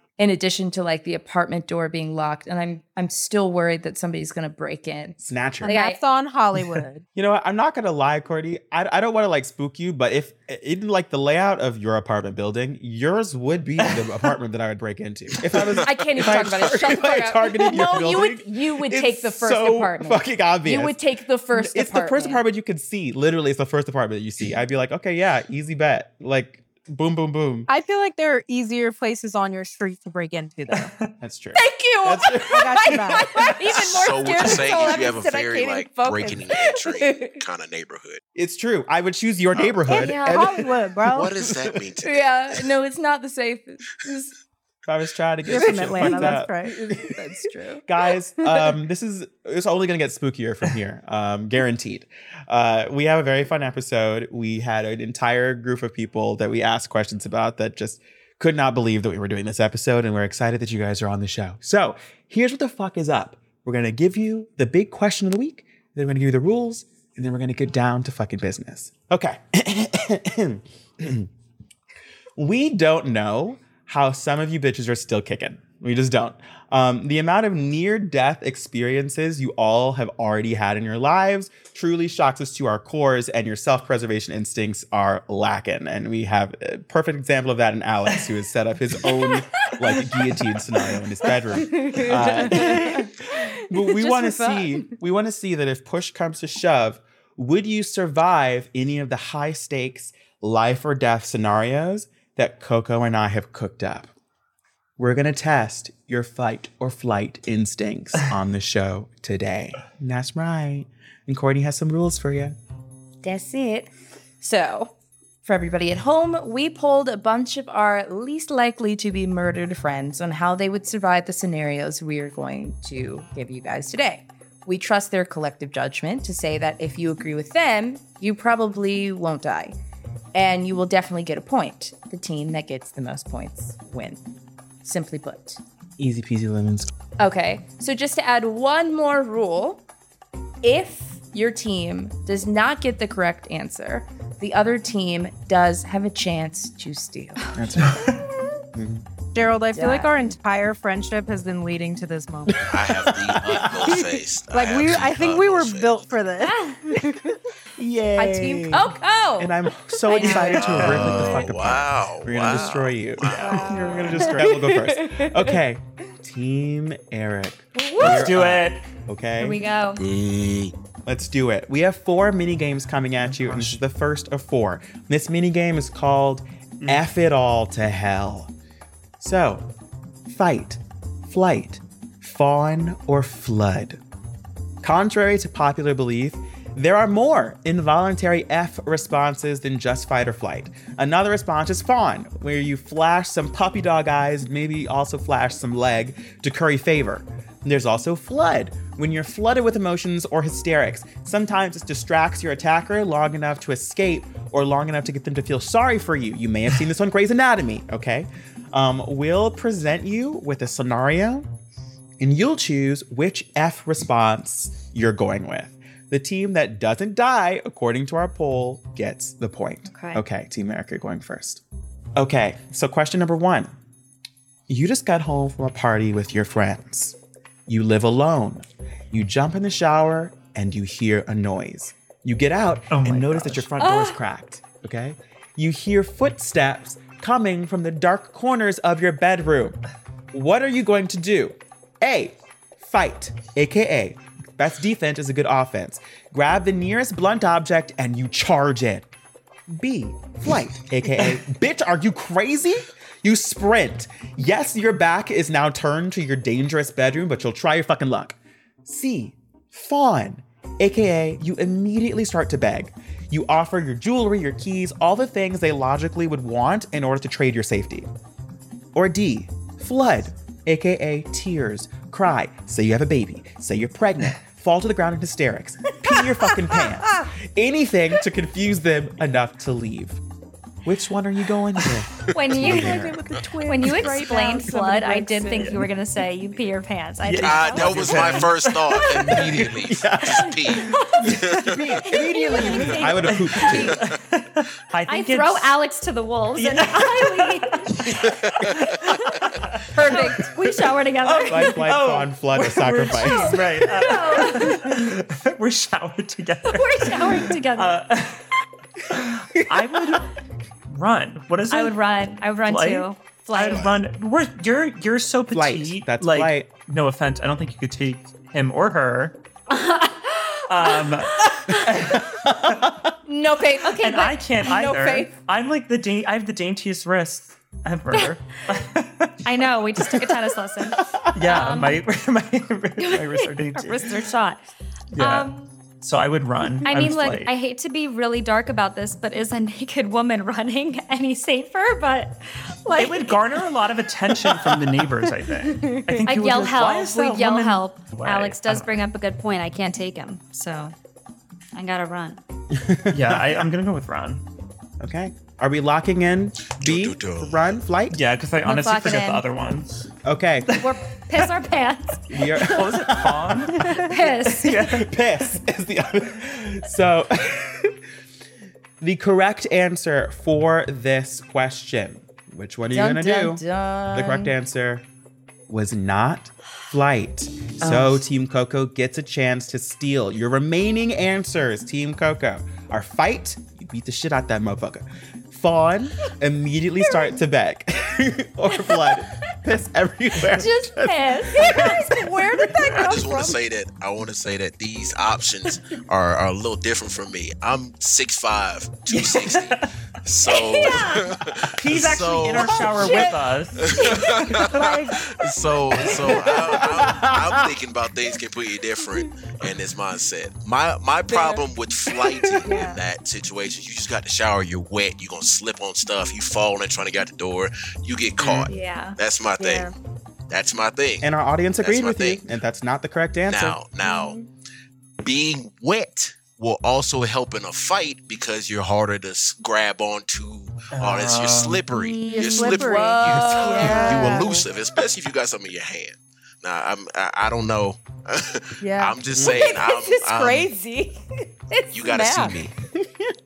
In addition to like the apartment door being locked, and I'm I'm still worried that somebody's gonna break in. Snatcher. Like, I- That's on Hollywood. You know what? I'm not gonna lie, Cordy. I, I don't want to like spook you, but if in like the layout of your apartment building, yours would be the apartment that I would break into. If I was, I can't even if I talk about it. Shut tar- the if I fuck up. targeted your no, you would building, you would it's take the first so apartment. fucking obvious. You would take the first it's apartment. the first apartment you could see. Literally, it's the first apartment you see. I'd be like, okay, yeah, easy bet. Like, boom, boom, boom. I feel like there are easier places on your street to break into, though. That's true. Thank you. I got you back. I'm even more So what scared you're of saying someone is you have a that I very can't even like focus. breaking and entering kind of neighborhood. It's true. I would choose your neighborhood. Yeah. and Hollywood, bro. What does that mean? To Yeah, no, it's not the safest. It's- if I was trying to get You're some from shit Atlanta. fucked That's up. right. That's true. guys um this is it's only gonna get spookier from here um guaranteed uh we have a very fun episode we had an entire group of people that we asked questions about that just could not believe that we were doing this episode and we're excited that you guys are on the show so here's what the fuck is up we're gonna give you the big question of the week then we're gonna give you the rules and then we're gonna get down to fucking business okay we don't know how some of you bitches are still kicking. We just don't. Um, the amount of near death experiences you all have already had in your lives truly shocks us to our cores, and your self preservation instincts are lacking. And we have a perfect example of that in Alex, who has set up his own like guillotine scenario in his bedroom. Uh, but we Just want to for fun. see we want to see that if push comes to shove would you survive any of the high stakes life or death scenarios that coco and i have cooked up we're going to test your fight or flight instincts on the show today And that's right and courtney has some rules for you That's it. So, for everybody at home, we polled a bunch of our least likely to be murdered friends on how they would survive the scenarios we are going to give you guys today. We trust their collective judgment to say that if you agree with them, you probably won't die. And you will definitely get a point. The team that gets the most points win. Simply put. easy peasy lemons Okay, so just to add one more rule if your team does not get the correct answer, the other team does have a chance to steal. that's right Gerald, I feel like Yeah. our entire friendship has been leading to this moment. I have the utmost face. I Like have we, the I think we were utmost faith. built for this. yay A team Coco! and i'm so I know. excited to rip it the Oh, fuck apart wow. We're gonna wow. destroy you. We're gonna destroy. That will go first. Okay, Team Eric. Let's do it. Okay, Here we go. let's do it. We have four mini games coming at you, and this is the first of four. This mini game is called Mm. "F It All to Hell." So, fight, flight, fawn, or flood. Contrary to popular belief, there are more involuntary F responses than just fight or flight. Another response is fawn, where you flash some puppy dog eyes, maybe also flash some leg to curry favor. There's also flood, when you're flooded with emotions or hysterics. Sometimes this distracts your attacker long enough to escape or long enough to get them to feel sorry for you. You may have seen this on Grey's Anatomy, okay? Um, we'll present you with a scenario and you'll choose which F response you're going with. The team that doesn't die, according to our poll, gets the point. Okay. Okay, Team Erica going first. Okay, so question number one You just got home from a party with your friends. You live alone. You jump in the shower and you hear a noise. You get out Oh my and notice that gosh. your front door is cracked, okay? You hear footsteps coming from the dark corners of your bedroom. What are you going to do? A, fight, aka best defense is a good offense. Grab the nearest blunt object and you charge in. B, flight, aka bitch, are you crazy? You sprint. Yes, your back is now turned to your dangerous bedroom, but you'll try your fucking luck. C, fawn, aka you immediately start to beg. You offer your jewelry, your keys, all the things they logically would want in order to trade your safety. Or D, flood, aka tears, cry, say you have a baby, say you're pregnant, fall to the ground in hysterics, pee your fucking pants, anything to confuse them enough to leave. Which one are you going with? When you Millionaire. when you twins right now, explained somebody flood, I breaks did in. think you were gonna say you pee your pants. I did. Ah, that was my first thought immediately. Just pee. immediately. I would have pooped too. I I think it's throw Alex to the wolves and I leave. Perfect. We shower together. Life, life, fawn, flood, or sacrifice. Jeez, Oh. right. uh, we're showered together. We're showering together. I would run. What is it? I would run. I would run Flight? too. I'd Flight. run. We're, you're you're so petite. That's like, flight. No offense. I don't think you could take him or her. um, No faith. Okay, and but I can't no either. faith. I'm like the da- I have the daintiest wrists ever. I know. We just took a tennis lesson. yeah, my my, my wrists are dainty. Our Um, wrists are shot. yeah. Um, so I would run. I would mean, look, flight. I hate to be really dark about this, but is a naked woman running any safer? But like, it would garner a lot of attention from the neighbors. I think. I think I'd you would yell be like, "Why is help. that We'd yell woman-" help. Why? Alex I does bring up a good point. I can't take him, so I gotta run. don't- Yeah, I, I'm gonna go with Ron. Okay. Are we locking in B, Do, do, do. run, flight? Yeah, because I honestly lock it forget in. the other ones. Okay. We're piss our pants. We are. What was it? Fawn? Piss. piss is the other. So, the correct answer for this question, which one are you Dun, gonna dun, do? dun. The correct answer was not flight. Oh. So Team Coco gets a chance to steal your remaining answers. Team Coco, our fight, you beat the shit out that motherfucker. Fawn immediately starts to back or blood, piss everywhere. Just piss. Where did that I just want to say that I want to say that these options are, are a little different from me. I'm 6'5", 260. So He's actually So- in our shower with us. so so I, I'm, I'm thinking about things completely different in this mindset. My my problem with flighting in that situation, you just got to shower. You're wet. You're gonna slip on stuff. You fall and trying to get out the door. You get caught. Mm, Yeah. That's my thing. Yeah. That's my thing. And our audience That's agreed my with you, thing. and that's not the correct answer. Now, now, being wet will also help in a fight because you're harder to s- grab onto. Oh, that's you're slippery. You're, slippery. slippery. You, Yeah. you, you elusive, especially if you got something in your hand. Now, I'm, I, I don't know. Yeah. I'm just saying. I'm, This is I'm- crazy. It's um, You gotta math.